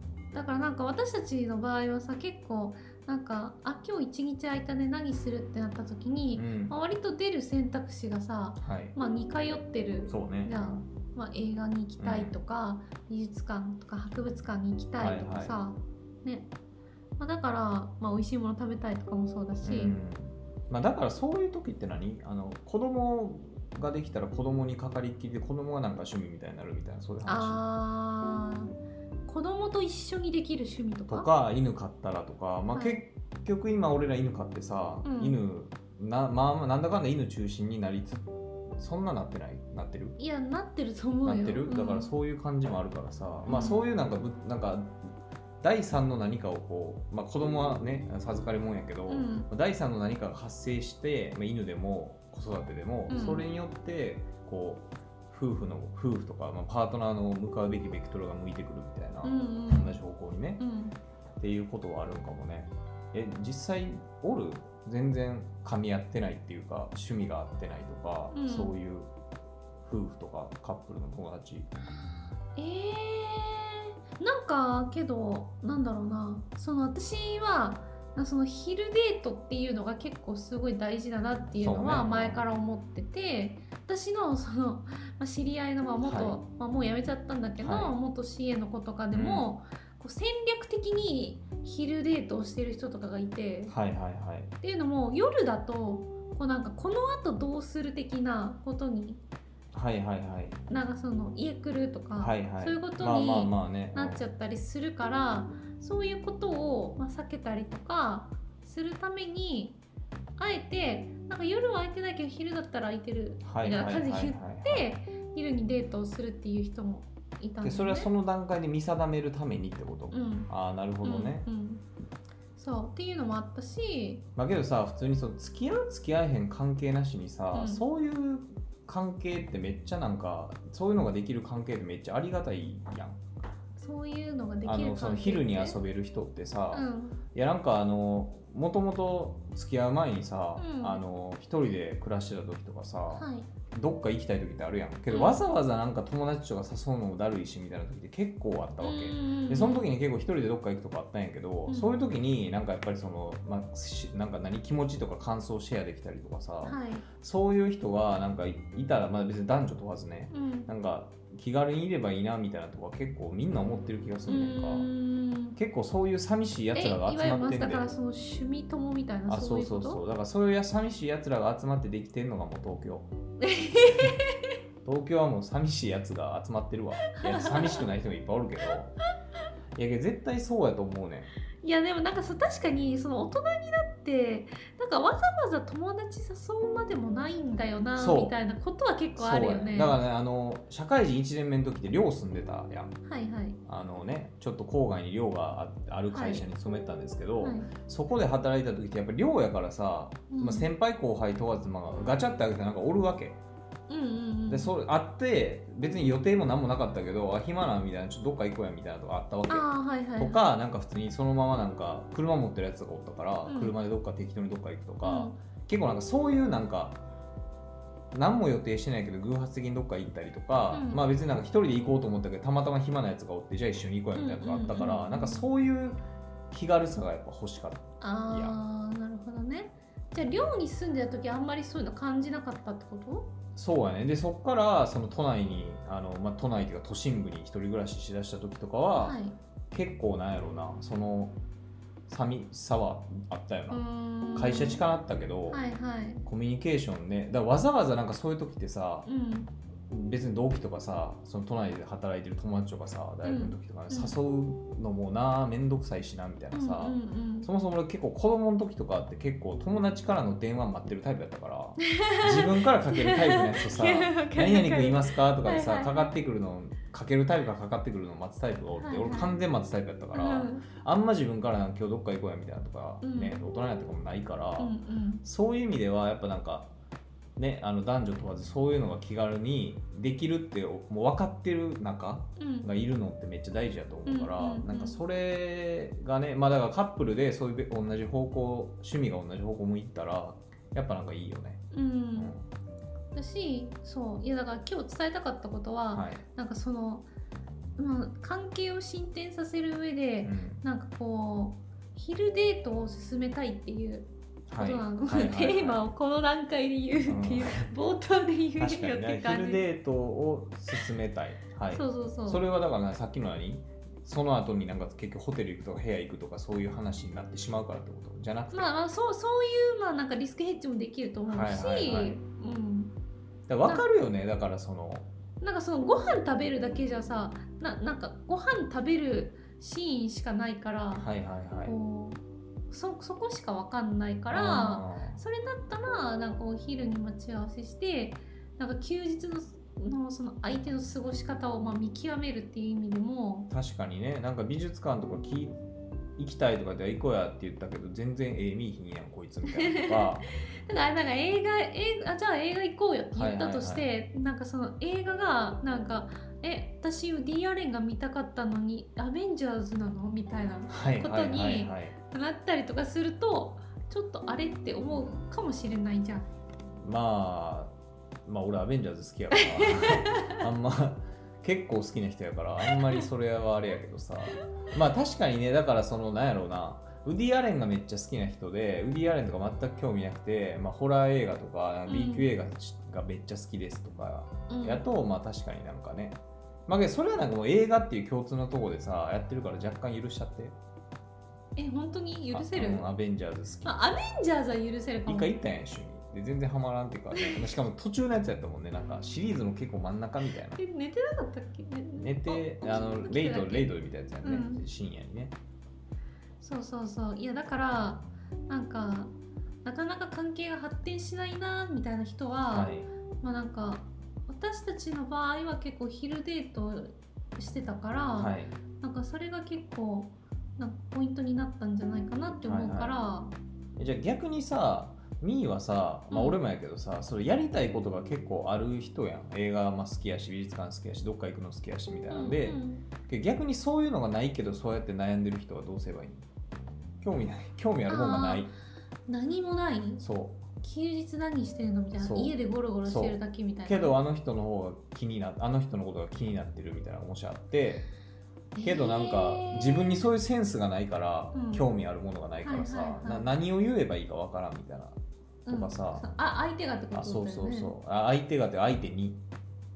だからなんか私たちの場合はさ結構なんかあ今日一日空いたね何するってなった時うにん、うんまあ、割と出る選択肢がさ、はい。まあ、似通ってるそうね。じゃあまあ、映画に行きたいとか、美術館とか博物館に行きたいとかさ、ねまあ、だから、まあ、美味しいもの食べたいとかもそうだし、うんまあ、だからそういう時って何あの子供ができたら子供にかかりっきりで子供がなんか趣味みたいになるみたいなそういう話あー子供と一緒にできる趣味とかとか犬飼ったらとか、まあ、はい結局今俺ら犬飼ってさ、うん犬な,、まあまあ、なんだかんだ犬中心になりつそんななってないなってるいやなってると思うなよってるだからうそういう感じもあるからさ、うんまあそういうなんかぶなんか第三の何かをこう、まあ、子供はね授かりもんやけど、うん第三の何かが発生して、まあ、犬でも子育てでも、うんそれによってこう夫婦の夫婦とか、まあ、パートナーの向かうべきベクトルが向いてくるみたいな、んうん同じ方向にね、うん、うんっていうことはあるんかもねえ実際おる全然噛み合ってないっていうか趣味が合ってないとか、うんそういう夫婦とかカップルの友達えー、なんかけどなんだろうなその私はなその昼デートっていうのが結構すごい大事だなっていうのそうはね前から思ってて、私のその、まあ、知り合いの、まあ元はいまあ、もう辞めちゃったんだけど、はい元 CA の子とかでも、こう戦略的に昼デートをしてる人とかがいてはいはいはい。っていうのも夜だとこうなんかこのあとどうする的なことにはいはいはい。なんかその家来るとか、はいはい。そういうことに、まあまあまあね。なっちゃったりするからそういうことを、まあ、避けたりとかするためにあえてなんか夜は空いてないけど昼だったら空いてるみたはいいはいなはいはい感じはでい言って昼にデートをするっていう人もいたんでですそね。れはその段階で見定めるためにってこと、うんああなるほどね、うんうんそうっていうのもあったしまあけどさ普通にその付き合う付き合えへん関係なしにさ、うんそういう関係ってめっちゃなんかそういうのができる関係ってめっちゃありがたいやんそういうのができるあのその昼に遊ぶ、べる人ってさ、うんいやなんかあのもともと付き合う前にさ、うんあの一人で暮らしてた時とかさ、はい、どっか行きたい時ってあるやんけど、うんわざわざなんか友達とか誘うのもだるいしみたいな時って結構あったわけ、けでその時に結構一人でどっか行くとかあったんやけど、うんそういう時になんかやっぱりその、まあ、しなんか何気持ちとか感想をシェアできたりとかさ、はい、そういう人がなんかいいたら、まあ、別に男女問わずねうんなんか気軽にいればいいなみたいなとか結構みんな思ってる気がするねんか、うん結構そういう寂しいやつらが集えいわゆまっるてんだでからその趣味友みたいなあそういうそこうとそうだからそういう寂しいやつらが集まってできてんのがもう東京東京はもう寂しいやつが集まってるわいや寂しくない人もいっぱいおるけどいやけど絶対そうやと思うねんいやでもなんかそう確かにその大人になってなんかわざわざ友達誘うまでもないんだよなそうみたいなことは結そ構うあるよやねね。だからねあの社会人1年目の時って寮住んでたやんはいはい。あのねちょっと郊外に寮があある会社に勤めてたんですけど、はいそこで働いた時ってやっぱり寮やからさ、うんまあ、先輩後輩問わず、まあ、ガチャって開けたらなんかおるわけ、うんうんうん。でそれあって別に予定も何もなかったけどあ暇なみたいなちょっとどっか行こうやみたいなとかあったわけああはいはい。とかなんか普通にそのままなんか車持ってるやつがおったから、うん車でどっか適当にどっか行くとうか、ん結構なんかそういうなんか何も予定してないけど偶発的にどっか行ったりとか、うんまあ別になんか一人で行こうと思ったけどたまたま暇なやつがおってじゃあ一緒に行こうやみたいなのがあったから、うんうんうんなんかそういう気軽さがやっぱ欲しかったああなるほどね。じゃあ寮に住んでた時あんまりそういうの感じなかったってこと？そうやねでそっからその都内にあの、まあ、都内というか都心部に一人暮らししだした時とかは、はい。結構なんやろうなその寂しさはあったような、ーん会社近なったけど、はいはい。コミュニケーションねだからわざわざなんかそういう時ってさうん別に同期とかさその都内で働いてる友達とかさ大学の時とか、ねうん誘うのもな面倒くさいしなみたいなさ、うんうんうんそもそも俺結構子供の時とかって結構友達からの電話待ってるタイプだったから 自分からかけるタイプのやつとさいや わかるわ「かる何々君いますか?」とかではさいはかいかってくるのかけるタイプかかかってくるのを待つタイプがおって、はいはい俺完全待つタイプやったから、うんあんま自分からなんか今日どっか行こうやみたいなとか、うんね大人になってからもないから、うんうん。そういう意味ではやっぱなんかね、あの男女問わずそういうのが気軽にできるってもう分かってる中うんがいるのってめっちゃ大事やと思うから、うんうんうんなんかそれがねまあだからカップルでそういうべ同じ方向趣味が同じ方向向いたらやっぱなんかいいよね。ううんんだしそういやだから今日伝えたかったことは、はいなんかその、まあ、関係を進展させる上で、うんなんかこう昼デートを進めたいっていうこはといなの、はいはいはいテーマをこの段階で言うっていう、冒頭で言うよっ確かにてね感昼じ、デートを進めたい、はい、そうそうそうそれはだから、さっきの何その後になんか結局ホテル行くとか部屋行くとかそういう話になってしまうからってことじゃなくて、まあまあそうそういうまあなんかリスクヘッジもできると思うし、はいはいはいうん、だから分かるよねだからそのなんかそのご飯食べるだけじゃさななんかご飯食べるシーンしかないから、はいはいはいこうそそこしかわかんないから。あそれだったらなんかお昼に待ち合わせしてなんか休日ののその相手の過ごし方をまあ見極めるっていう意味でもー確かにねなんか美術館とかき行きたいとかって行こうやって言ったけど全然ええ見いひんやんこいつみたいな とかだからなんか映画映画あじゃあ映画行こうよって言ったとして、はなんかその映画がなんかえ私ウディ・アレンが見たかったのにアベンジャーズなのみたいなはいこはといにはいはいなったりとかするとちょっとあれって思うかもしれないじゃん。まあまあ俺アベンジャーズ好きやから あんま結構好きな人やからあんまりそれはあれやけどさまあ確かにねだからそのなんやろうなウディ・アレンがめっちゃ好きな人でウディ・アレンとか全く興味なくて、まあ、ホラー映画とかうん B 級映画がめっちゃ好きですとかうんやと、まあ確かになんかねまあけどそれはなんかもう映画っていう共通のとこでさやってるから若干許しちゃってえ本当に許せるあうんアベンジャーズ好きあアベンジャーズは許せるか一も。回行ったんやん一緒にで全然ハマらんっていうか、しかも途中のやつやったもんねなんかシリーズの結構真ん中みたいなえ寝てなかったっけね寝てああのレイ起きてたドっけレイドみたいなやつやんね、うん深夜にねそうそうそういやだからなんかなかなか関係が発展しないなみたいな人は、はいまあなんか私たちの場合は結構昼デートしてたから、はいなんかそれが結構なんかポイントになったんじゃないかなって思うから、えじゃあ逆にさミーはさ、まあ、うん俺もやけどさ、それやりたいことが結構ある人やん映画まあ好きやし美術館好きやしどっか行くの好きやしみたいなんで、うんうんけど逆にそういうのがないけどそうやって悩んでる人はどうすればいいの興味ない 興味ある方がない何もないそう休日何してるのみたいなそう家でゴロゴロしてるだけみたいなけどあの人の方が気になあの人のことが気になってるみたいなのがもしあってけどなんかえー自分にそういうセンスがないから、うん興味あるものがないからさ、はいはいはいな何を言えばいいかわからんみたいなうんとかさそうあ相手がってことだあよねそうそうそうあ相手がって相手にん